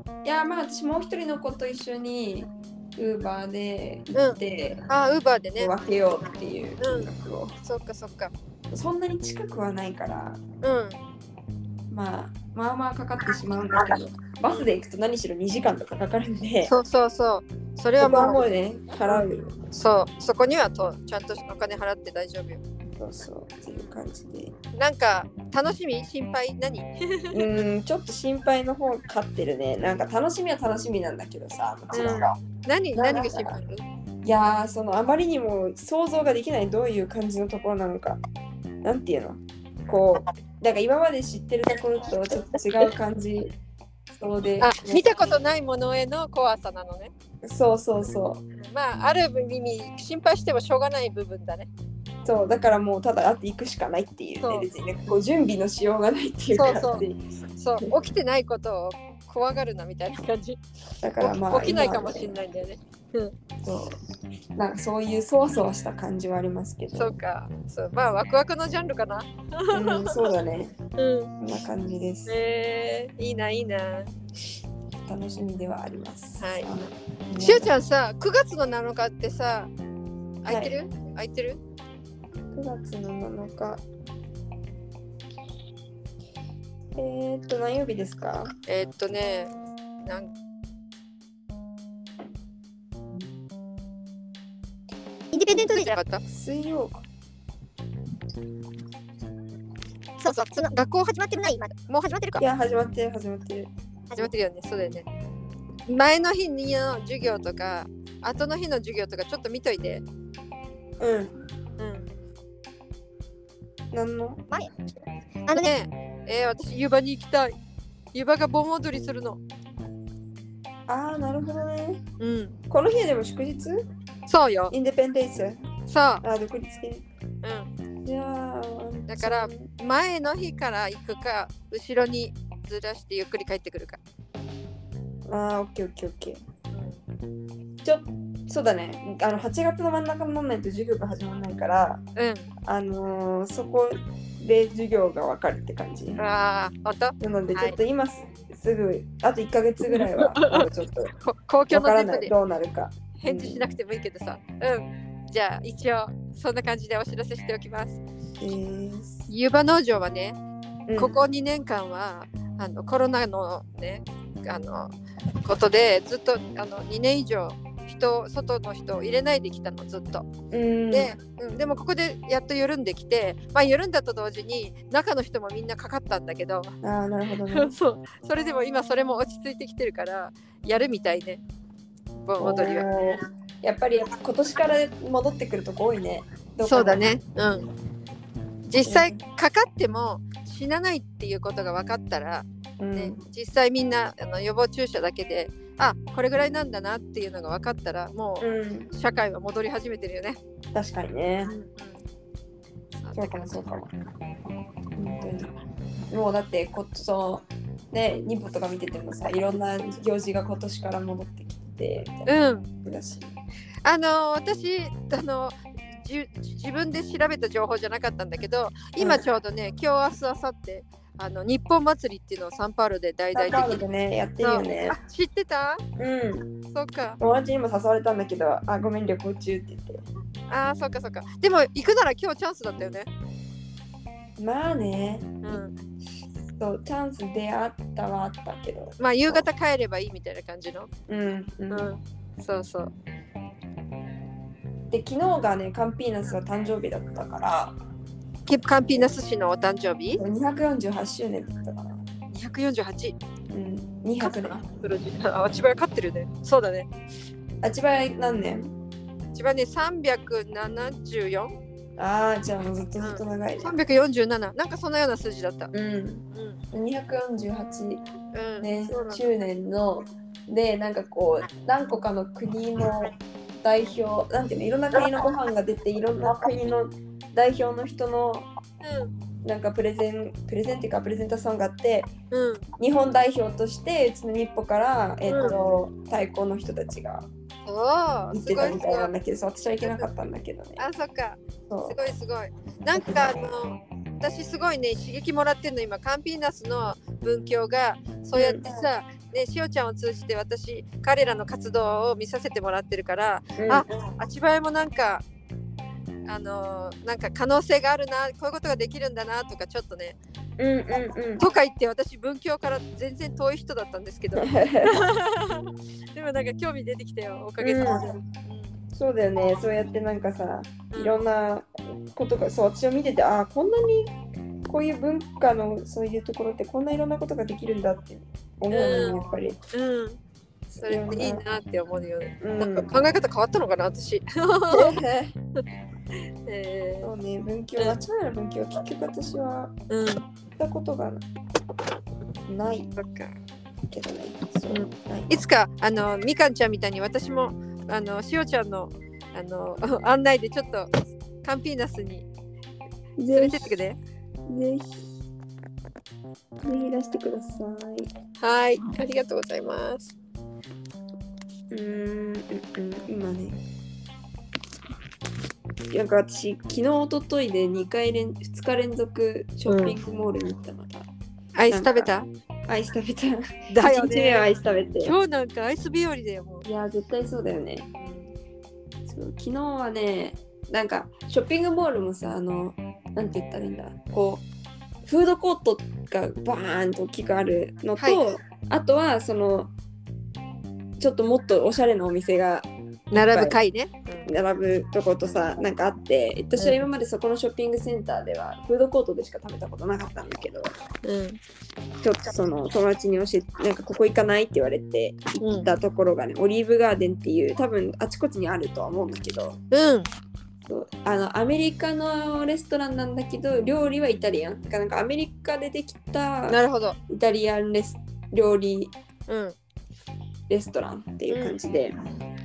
いやまあ私もう一人の子と一緒にウーバーで行って、ああウーバーでね分けようっていう金額を、そっかそっかそんなに近くはないからうんまあまあまあかかってしまうんだけどバスで行くと何しろ2時間とかかかるんでそうそうそうそれそはこはももううね払うそうそこにはとちゃんとお金払って大丈夫よそうそうっていう感じでなんか楽しみ心配何うんちょっと心配の方勝ってるねなんか楽しみは楽しみなんだけどさもちろん、何な何が心配いやーそのあまりにも想像ができないどういう感じのところなのかなんていうのこうなんか今まで知ってるところとちょっと違う感じそうであ見たことないものへの怖さなのねそうそうそうまあある意味心配してもしょうがない部分だねそうだからもうただあって行くしかないっていうそねう別にねこう準備のしようがないっていう感じそうそうそう起きてないことを怖がるなみたいな感じだからまあ起きないかもしれないんだよねそうなんかそういうそわそわした感じはありますけどそうかそうまあワクワクのジャンルかなうん、そうだねうんこんな感じです、えー、いいないいな楽しみではありますはいあのしゅうちゃんさ9月の7日ってさ空いてる、空いてる9月の7日。えー、っと、何曜日ですかえーっとねなんインディペンデントデーじじゃゃなかった水曜か。そうそう、その学校始まってない、まだもう始まってるかい。や、始まってる、始まってる。始まってるよねそうだよね前の日の授業とか後の日の授業とかちょっと見といてうん。うん何の前ああののね、ねえー、私湯場に行きたい湯場が盆踊りするのああ、なるほどね。うんこの日はでも祝日そうよインデペンデンスそあー、独立系。ううんじゃあ、だから前の日から行くか後ろにずらしてゆっくり帰ってくるかああ、オッケーオッケーオッケー。ちょそうだね。あの、8月の真ん中にならないと授業が始まらないから、うん、あのー、そこで授業が分かるって感じ。うん、ああ本当なので、はいちょっと今すすぐ、あと1ヶ月ぐら いは、あのちょっと、こ公共わの電からな波い、でどうなるか。返事しなくてもいいけどさうんじゃあ一応そんな感じでお知らせしておきますです湯場農場はねうんここ2年間はあのコロナのねあのことでずっとあの2年以上人を外の人を入れないできたのずっと。うん、で,、うん、でもここでやっと緩んできて、まあ、緩んだと同時に中の人もみんなかかったんだけど、ああ、なるほど ね。そうそれでも今それも落ち着いてきてるからやるみたいね盆踊りは。おーやっぱり今年から戻ってくるとこ多いね。どかなそうだ。ね、うん、実際かかっても死なないっていうことが分かったらうんね、実際みんなあの予防注射だけであこれぐらいなんだなっていうのが分かったらもうん、う社会は戻り始めてるよね。確かにね。そうそうかも、そうかも。本当にもうだってこ、その、ね、ニポとか見ててもさ、いろんな行事が今年から戻ってきて、みたいうん、なだし。あの私あのじ自分で調べた情報じゃなかったんだけど今ちょうどね、今日明日明後日あの日本祭りっていうのをサンパウロで大サ々ンパウロ的にでね、やってるよね。あ知ってたうん。そうか友達にも誘われたんだけど、あ、ごめん、旅行中って言って。あーそうかそうかでも行くなら今日チャンスだったよねまあね、うんそう、チャンスであったはあったけど。まあ夕方帰ればいいみたいな感じのうん、う。うんんそうそうで、昨日がね、カンピーナスが誕生日だったから、キカンピーナス氏のお誕生日248周年だったかな。 248うん、200年。黒字 あ千葉屋勝ってるねそうだねあ、千葉屋何年千葉ね374347ああ、じゃあもうずっとずっと長いね。なんかそのような数字だったうん、うん248うん、年そうなんだ周年の、で、なんかこう、何個かの国の代表なんていうのいろんな国のご飯が出ていろんな国の代表の人のなんかプレゼンプレゼンっていうかプレゼンターさんがあってうんうん日本代表としてうちの日本から、えっと太鼓の人たちがそう行っすてごたいすみたごいいなんだけどそう私は行けなかったんだけどねあそっかそすうごいすごいなんかあの私すごいね刺激もらってんの今カンピーナスの文教がそうやってさ、ねしおちゃんを通じて私彼らの活動を見させてもらってるからああちばえもなんかあのーなんか可能性があるなこういうことができるんだなとかちょっとねうんうんうんとか言って私文教から全然遠い人だったんですけど でもなんか興味出てきたよおかげさまで。 そうだよねそうやってなんかさうんいろんなことがそう私を見ててああこんなにこういう文化のそういうところってこんないろんなことができるんだって思うのうんよやっぱり、うんそれっていいなって思うよね。うん、 なんか考え方変わったのかな私。 えそうね文教あっちらの文教結局私はー、うん。そ行ったことがないっか。けどねそううんないいつかあのみかんちゃんみたいに私もあのしおちゃんのあの 案内でちょっとカンピーナスに連れてってくれ。ぜひぜひ出してくださいはい、ありがとうございます。うーんうんうん今ねなんか私昨日一昨日で2回連2日連続ショッピングモールに行ったまた、アイス食べたアイス食べただ1日目はアイス食べて今日なんかアイス日和だよ、もう。いや絶対そうだよねそう昨日はねなんかショッピングモールもさあのなんて言ったらいいんだこうフードコートがバーンと大きくあるのと、はいあとはそのちょっともっとおしゃれなお店が並ぶ会ね。並ぶとことさなんかあって私は今までそこのショッピングセンターではフードコートでしか食べたことなかったんだけどうん。ちょっとその友達に教えてなんかここ行かないって言われて行ったところがね、オリーブガーデンっていう多分あちこちにあるとは思うんだけどうん。そうあのアメリカのレストランなんだけど料理はイタリアンだからなんかアメリカでできたなるほど。イタリアンレス料理うん。レストランっていう感じで、